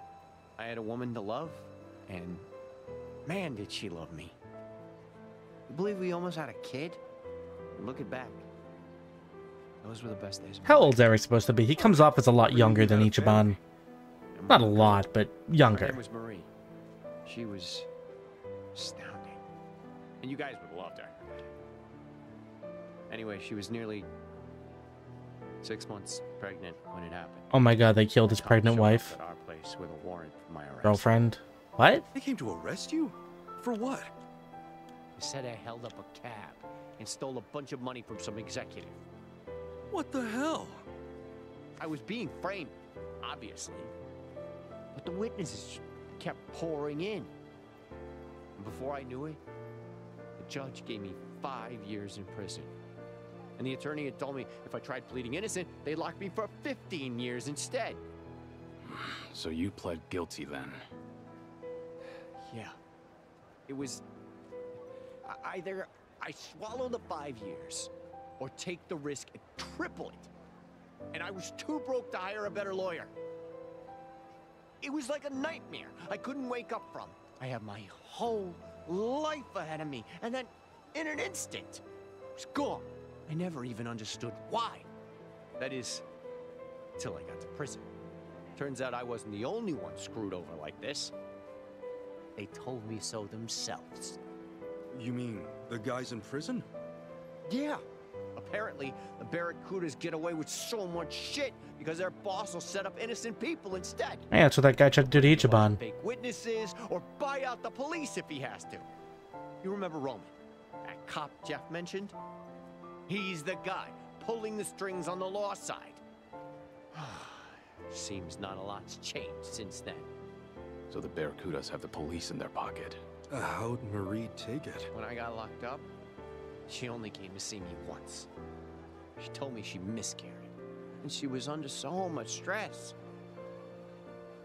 I had a woman to love, and man, did she love me. You believe we almost had a kid? Looking back, those were the best days. How old's Eric supposed to be? He comes off as a lot younger than Ichiban. Not a lot, but younger. name was Marie. She was astounding. And you guys would have loved her. Anyway, she was nearly six months pregnant when it happened. Oh my god, they killed his pregnant wife, At our place with a warrant for my arrest. girlfriend. What? They came to arrest you? For what? They said I held up a cab and stole a bunch of money from some executive. What the hell? I was being framed, obviously. But the witnesses kept pouring in. And before I knew it, the judge gave me five years in prison. And the attorney had told me if I tried pleading innocent, they'd lock me for 15 years instead. So you pled guilty then. Yeah. It was either I swallow the five years or take the risk and triple it. And I was too broke to hire a better lawyer. It was like a nightmare I couldn't wake up from. I had my whole life ahead of me, and then in an instant, it was gone. I never even understood why. That is, till I got to prison. Turns out I wasn't the only one screwed over like this. They told me so themselves. You mean the guys in prison? Yeah. Apparently, the Barracudas get away with so much shit because their boss will set up innocent people instead. Yeah, that's what that guy tried to do to He'll Ichiban. Fake witnesses or buy out the police if he has to. You remember Roman? That cop Jeff mentioned? He's the guy pulling the strings on the law side. Seems not a lot's changed since then. So the Barracudas have the police in their pocket. Uh, how'd Marie take it? When I got locked up, she only came to see me once. She told me she miscarried, and she was under so much stress.